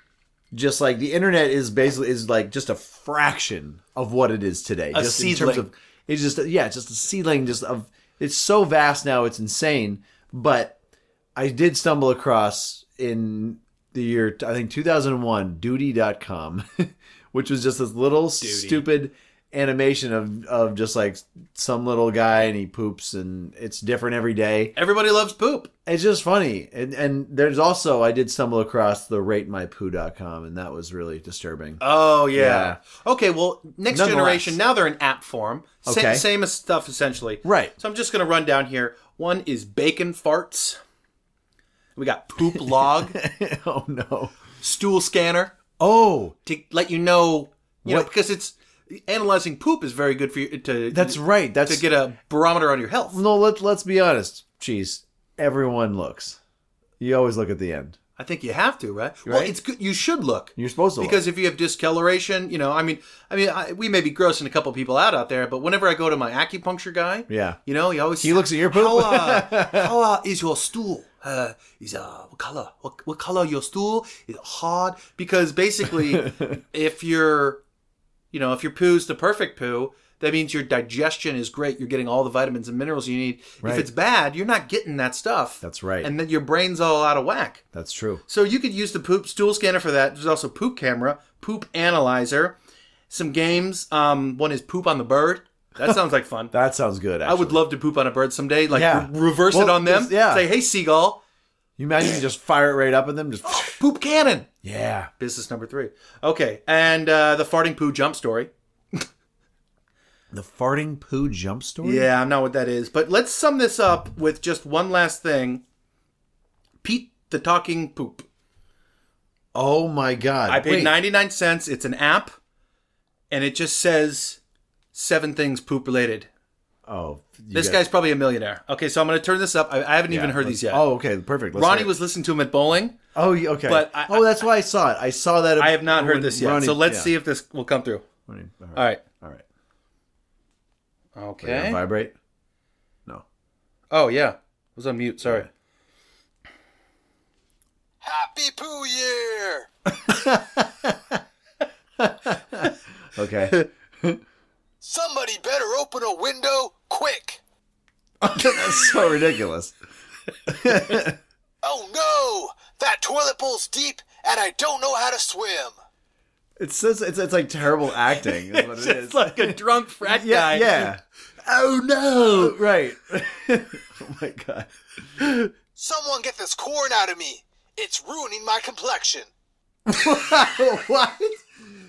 just like the internet is basically is like just a fraction of what it is today. A just seedling. of it's just yeah, it's just a seedling. Just of it's so vast now, it's insane. But I did stumble across in the year I think 2001 duty.com which was just this little stupid animation of of just like some little guy and he poops and it's different every day. Everybody loves poop. It's just funny. And and there's also I did stumble across the ratemypoo.com and that was really disturbing. Oh yeah. Yeah. Okay. Well, next Nonetheless. generation. Now they're in app form. Sa- Okay. Same as stuff essentially. Right. So I'm just gonna run down here. One is bacon farts. We got poop log, oh no. stool scanner Oh, to let you know. You know What- because it's analyzing poop is very good for you to that's right. That's to get a barometer on your health. No, let let's be honest. Jeez, everyone looks. You always look at the end. I think you have to, right? Well, Right. it's good. You should look. You're supposed to look. because if you have discoloration, you know, I mean, I mean, I, we may be grossing a couple people out out there, but whenever I go to my acupuncture guy, Yeah. you know, he always He looks at your poop? How, uh, how uh, is your stool? Uh, is uh, what color? What, what color your stool? Is it hard? Because basically, if you're, you know, if your poo's the perfect poo, That means your digestion is great. You're getting all the vitamins and minerals you need. If it's bad, you're not getting that stuff. That's right. And then your brain's all out of whack. That's true. So you could use the poop stool scanner for that. There's also poop camera, poop analyzer, some games. Um, one is poop on the bird. That sounds like fun. That sounds good. I would actually. love to poop on a bird someday. Like Yeah. re- reverse Well, it on them. this- yeah. Say, hey seagull, You imagine you just fire it right up at them. Just poop cannon. yeah. Business number three. Okay, and uh, the farting poo jump story. The farting poo jump story. Yeah, I'm not what that is, but let's sum this up with just one last thing. Pete the talking poop. Oh my god. I paid Wait. 99 cents. It's an app, and it just says seven things poop related. Oh, you This got- guy's probably a millionaire. Okay, so I'm going to turn this up. I, I haven't even heard these yet. Oh, okay, perfect. Let's Ronnie hear it. was listening to him at bowling. Oh, yeah, okay. but I- oh, that's why I saw it. I saw that. I have not heard when this yet. Ronnie- so let's yeah. see if this will come through. Ronnie- all right. All right. All right. Did it Okay. Vibrate. No. Oh yeah, it was on mute. Sorry. Happy Poo Year! Okay. Somebody better open a window quick! that's so ridiculous. Oh no! That toilet bowl's deep and I don't know how to swim! It says it's, it's like terrible acting. Is what it is. It's like a drunk frat yeah. guy. Yeah. Oh no! Right. oh my god. Someone get this corn out of me! It's ruining my complexion! what?